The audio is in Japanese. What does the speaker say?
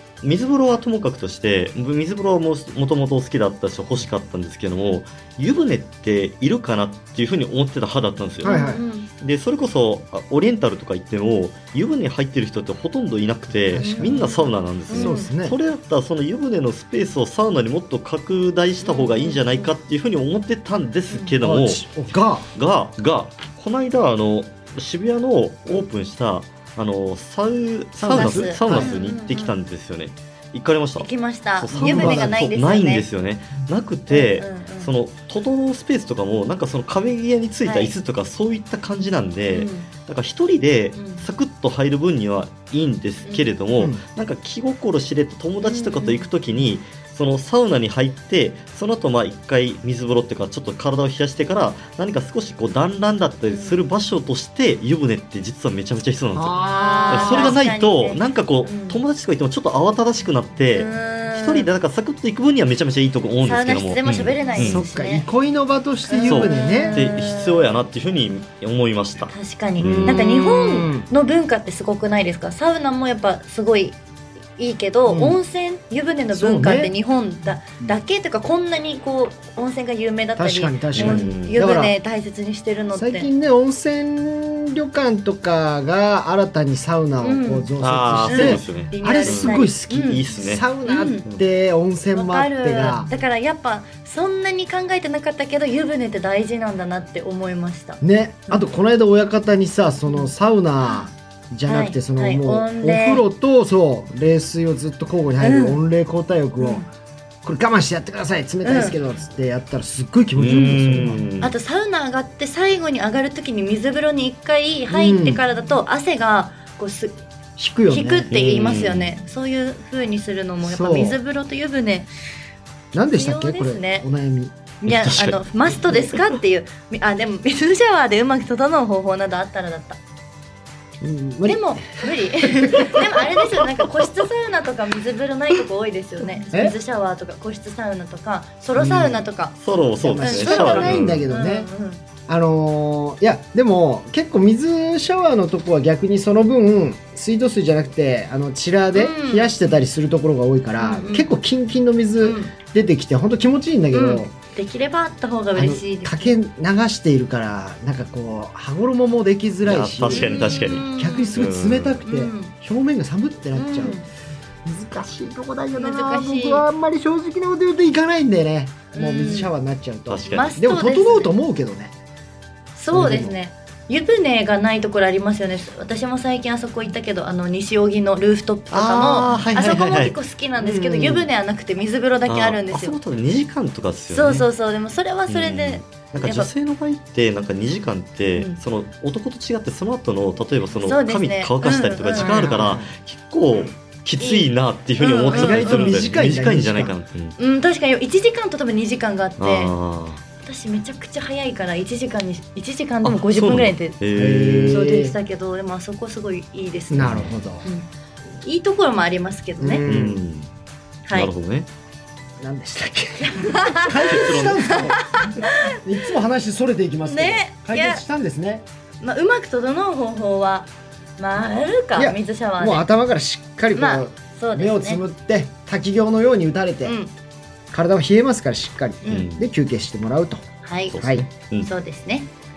水風呂はともかくとして水風呂はもうもともと好きだったし欲しかったんですけども湯船っているかなっていうふうに思ってた派だったんですよ、はいはいうんうんでそれこそあオリエンタルとか行っても湯船入ってる人ってほとんどいなくて確かみにんなサウナなんですよ、そうですねそ。れだったらその湯船のスペースをサウナにもっと拡大した方がいいんじゃないかっていうふうに思ってたんですけども、あちがががこの間あの渋谷のオープンしたあのサウササウウナナススサウナスに行ってきたんですよね、行かれました行きましたそうサウナ湯船がないですよねそうないんですよねなくて、うんうんその整うスペースとかもなんかその壁際についた椅子とかそういった感じなんで、うんだから一人でうんサクッと入る分にはいいんですけれども、うんなんか気心知れた友達とかと行く時に、そのサウナに入ってその後まあ一回水風呂っていうかちょっと体を冷やしてから何か少しこう団らんだったりする場所として湯船って実はめちゃめちゃ必要なんですよ。あーそれがない確かとにねなんかこうんう友達とかいてもちょっと慌ただしくなって。一人でなんかサクッと行く分にはめちゃめちゃいいとこ思うんでサウすけナども室でも喋れないですそね、っか憩いの場として湯船うんねで必要やなっていうふうに思いました確かに、うんなんか日本の文化ってすごくないですかサウナもやっぱすごいいいけど、うん温泉湯船の文化っそうてね日本だ,、だけというかこんなにこう温泉が有名だったり確かに確かにうん湯だから船大切にしてるのって最近ね温泉旅館とかが新たにサウナをこううん増ああ設しそて、うですよねリニューあアれルすしたりごい好き、うんいいっすねサウナあって、温泉もわあかってるがだからやっぱそんなに考えてなかったけど湯船って大事なんだなって思いましたねあとこの間親方にさそのサウナじゃなくはていそのはいもうお温冷風呂とそう冷水をずっと交互に入るう温冷交代浴うをんこれ我慢してやってください冷たいですけどつってやったらすっごい気持ちよいんですようんあとサウナ上がって最後に上がる時に水風呂に1回入ってからだと汗がこうす引くよ引くねって言いますよね、そういう風にするのもやっぱそう水風呂と湯船何でしたっけ必こ要れでおすね悩みいやあ確かのマストですかっていうみあでも水シャワーでうまく整う方法などあったらだったうん無理でも無理でもあれですよなんか個室サウナとか水風呂ないとこ多いですよねえ水シャワーとか個室サウナとかソロサウナとか、ソロそうまであす仕ね方ないんだどけどねうんうんあのーいやでも結構水シャワーのとこは逆にその分水道水じゃなくてあのチラーでうん冷やしてたりするところが多いから、うんうん結構キンキンの水、うん出てきて本当気持ちいいんだけど、うんできればあった方があ嬉しいのですかけ流しているからなんかこう歯衣もできづらいしいや確かに確かにうん逆にすごい冷たくて、うん表面が寒ってなっちゃう、うん難しいとこだよな難しい僕はあんまり正直なこと言うといかないんだよねもううん水シャワーになっちゃうと、確かにマストでもすね整うと思うけどねそうですね。湯船がないところありますよね。私も最近あそこ行ったけど、あの西荻のルーフトップとかの、ああーはいはいはいそこもはい結構好きなんですけど、うん湯船はなくて水風呂だけあるんですよあ。そうだ2時間とかですよそねうそうそう、でもそれはそれで、なんか女性の場合ってなんか2時間って、うんその男と違ってその後の例えばそのそうですね髪乾かしたりとか時間あるから、結構きついなっていうふうに思ってたりするうんうんで、んうん意外と短いんだ短いんじゃないかなって、うんうん、確かに1時間と多分2時間があって、あ私めちゃくちゃ早いから1時間に1時間ーでも50分ぐらいであそうなんだへーそう想なんだ定したけど、でもあそこすごいいいですね。なるほど、うんいいところもありますけどね。ううんんはないる。ほどね何でしたっけ解決したんですかいつも話それていきますけど、ね解決したんですねまあうまく整う方法は、まああるいかや水シャワーで。もう頭からしっかりこう、まあそうですね。目をつむって滝行のように打たれて、うん、体は冷えますからしっかり、うんうんで休憩してもらうとはい、そうですはい、うんそうですね。